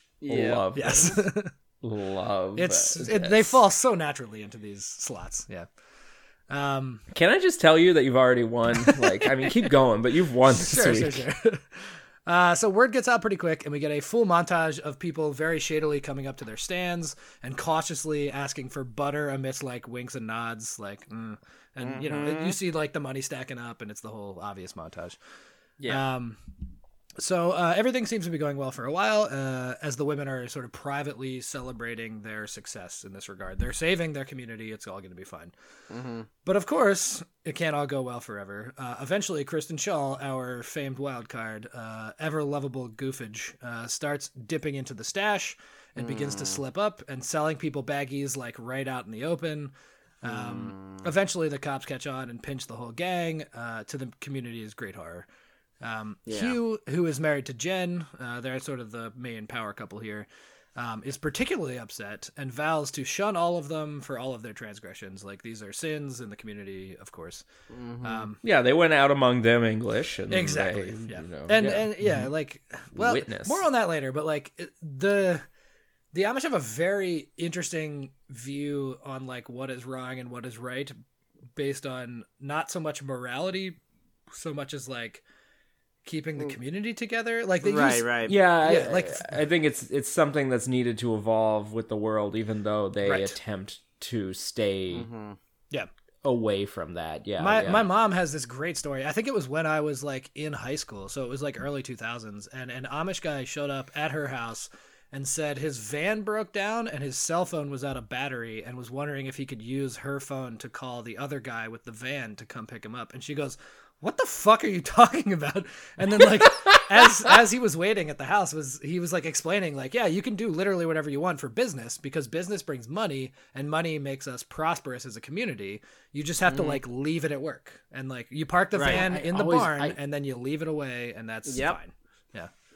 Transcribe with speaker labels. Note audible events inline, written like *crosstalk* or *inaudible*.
Speaker 1: yeah.
Speaker 2: Love,
Speaker 3: yes,
Speaker 2: love.
Speaker 3: it's
Speaker 2: this.
Speaker 3: it, they fall so naturally into these slots. Yeah. Um.
Speaker 2: Can I just tell you that you've already won? Like, I mean, keep going, but you've won
Speaker 3: *laughs*
Speaker 2: this
Speaker 3: Sure.
Speaker 2: week.
Speaker 3: Sure. Sure. Uh, so word gets out pretty quick, and we get a full montage of people very shadily coming up to their stands and cautiously asking for butter amidst like winks and nods, like, mm. and you
Speaker 2: Mm-hmm.
Speaker 3: know you see like the money stacking up, and it's the whole obvious montage.
Speaker 1: Yeah.
Speaker 3: Um, so uh, everything seems to be going well for a while, uh, as the women are sort of privately celebrating their success in this regard. They're saving their community. It's all going to be fine. But of course, it can't all go well forever. Uh, eventually, Kristen Shaw, our famed wild card, uh, ever lovable goofage, uh, starts dipping into the stash and begins to slip up and selling people baggies like right out in the open. Um, Eventually, the cops catch on and pinch the whole gang uh, to the community's great horror. Um, Hugh, who is married to Jen, uh, they're sort of the main power couple here, um, is particularly upset and vows to shun all of them for all of their transgressions. Like these are sins in the community, of course. Um,
Speaker 2: Yeah, they went out among them English. And
Speaker 3: exactly.
Speaker 2: they,
Speaker 3: yeah.
Speaker 2: you know,
Speaker 3: and
Speaker 2: yeah.
Speaker 3: and yeah, like well,
Speaker 2: Witness.
Speaker 3: more on that later. But like it- the the Amish have a very interesting view on like what is wrong and what is right, based on not so much morality, so much as like keeping the community together. Like they
Speaker 1: Right,
Speaker 3: use
Speaker 1: right.
Speaker 2: yeah,
Speaker 3: Yeah, like-
Speaker 2: like I think it's it's something that's needed to evolve with the world, even though they
Speaker 3: Right.
Speaker 2: attempt to stay
Speaker 3: yeah.
Speaker 2: away from that. Yeah,
Speaker 3: my
Speaker 2: yeah.
Speaker 3: my mom has this great story. I think it was when I was like in high school, so it was like early 2000s, and an Amish guy showed up at her house and said his van broke down and his cell phone was out of battery and was wondering if he could use her phone to call the other guy with the van to come pick him up. And she goes, what the fuck are you *laughs* talking about and then like
Speaker 1: *laughs*
Speaker 3: as as he was waiting at the house was he was like explaining like yeah you can do literally whatever you want for business because business brings money and money makes us prosperous as a community you just have to like leave it at work and like you park the
Speaker 1: Mm-hmm. Right.
Speaker 3: van
Speaker 2: I
Speaker 3: in the
Speaker 2: always-
Speaker 3: barn
Speaker 2: I-
Speaker 3: and then you leave it away and that's
Speaker 1: Yep.
Speaker 3: fine